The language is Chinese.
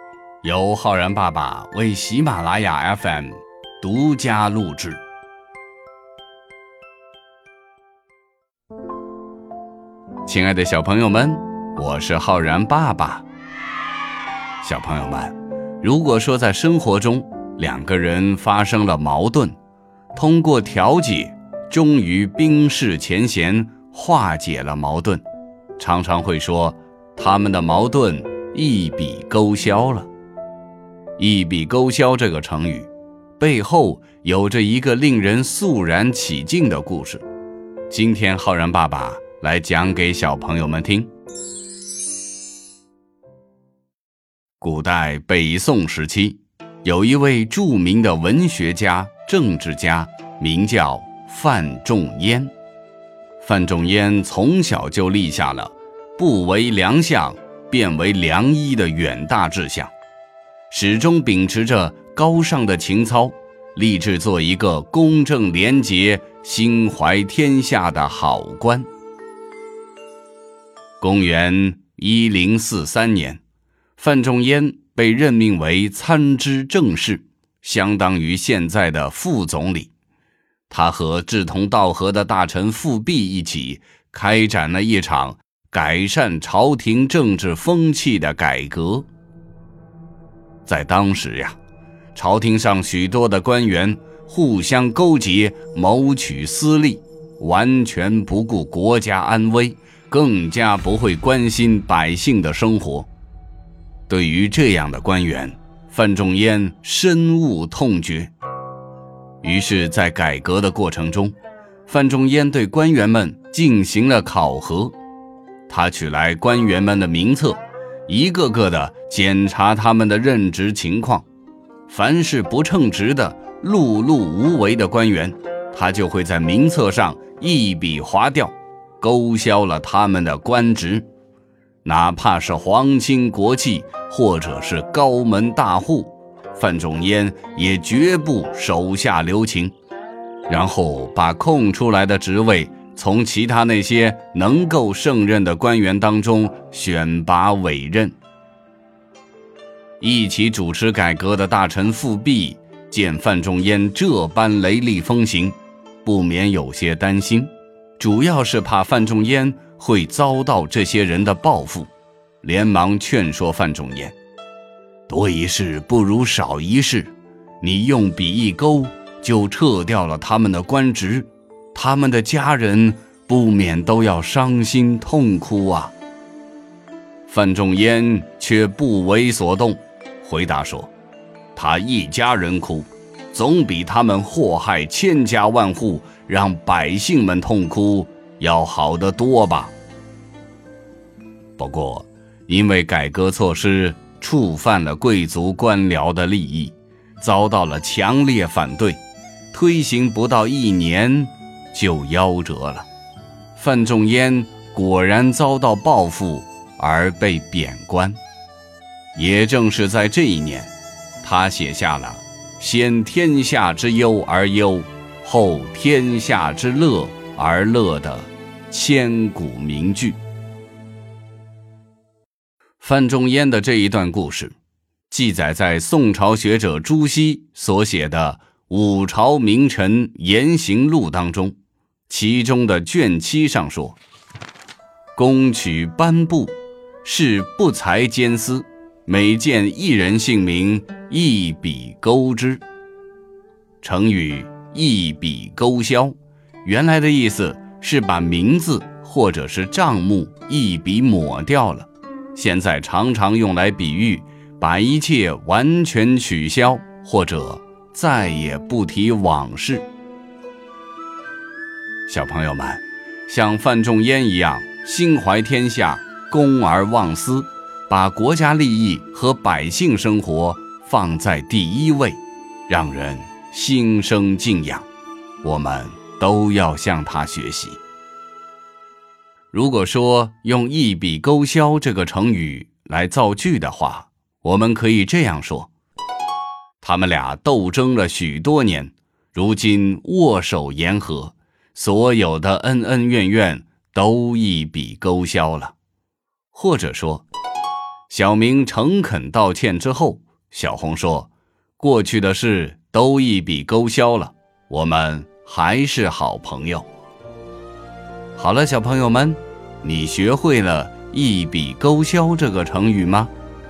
由浩然爸爸为喜马拉雅 FM 独家录制。亲爱的小朋友们，我是浩然爸爸。小朋友们，如果说在生活中两个人发生了矛盾，通过调解，终于冰释前嫌，化解了矛盾，常常会说他们的矛盾一笔勾销了。一笔勾销这个成语背后有着一个令人肃然起敬的故事。今天浩然爸爸来讲给小朋友们听。古代北宋时期，有一位著名的文学家、政治家，名叫范仲淹。范仲淹从小就立下了“不为良相，便为良医”的远大志向，始终秉持着高尚的情操，立志做一个公正廉洁、心怀天下的好官。公元一零四三年。范仲淹被任命为参知政事，相当于现在的副总理。他和志同道合的大臣富弼一起，开展了一场改善朝廷政治风气的改革。在当时呀，朝廷上许多的官员互相勾结，谋取私利，完全不顾国家安危，更加不会关心百姓的生活。对于这样的官员，范仲淹深恶痛绝。于是，在改革的过程中，范仲淹对官员们进行了考核。他取来官员们的名册，一个个的检查他们的任职情况。凡是不称职的、碌碌无为的官员，他就会在名册上一笔划掉，勾销了他们的官职。哪怕是皇亲国戚，或者是高门大户，范仲淹也绝不手下留情，然后把空出来的职位从其他那些能够胜任的官员当中选拔委任。一起主持改革的大臣富弼见范仲淹这般雷厉风行，不免有些担心，主要是怕范仲淹。会遭到这些人的报复，连忙劝说范仲淹：“多一事不如少一事，你用笔一勾，就撤掉了他们的官职，他们的家人不免都要伤心痛哭啊。”范仲淹却不为所动，回答说：“他一家人哭，总比他们祸害千家万户，让百姓们痛哭。”要好得多吧。不过，因为改革措施触犯了贵族官僚的利益，遭到了强烈反对，推行不到一年就夭折了。范仲淹果然遭到报复而被贬官。也正是在这一年，他写下了“先天下之忧而忧，后天下之乐而乐”的。千古名句。范仲淹的这一段故事，记载在宋朝学者朱熹所写的《五朝名臣言行录》当中，其中的卷七上说：“公取颁布，是不才兼私，每见一人姓名，一笔勾之。”成语“一笔勾销”，原来的意思。是把名字或者是账目一笔抹掉了，现在常常用来比喻把一切完全取消，或者再也不提往事。小朋友们，像范仲淹一样心怀天下、公而忘私，把国家利益和百姓生活放在第一位，让人心生敬仰。我们。都要向他学习。如果说用“一笔勾销”这个成语来造句的话，我们可以这样说：他们俩斗争了许多年，如今握手言和，所有的恩恩怨怨都一笔勾销了，或者说，小明诚恳道歉之后，小红说：“过去的事都一笔勾销了，我们还是好朋友。”好了，小朋友们，你学会了一笔勾销这个成语吗？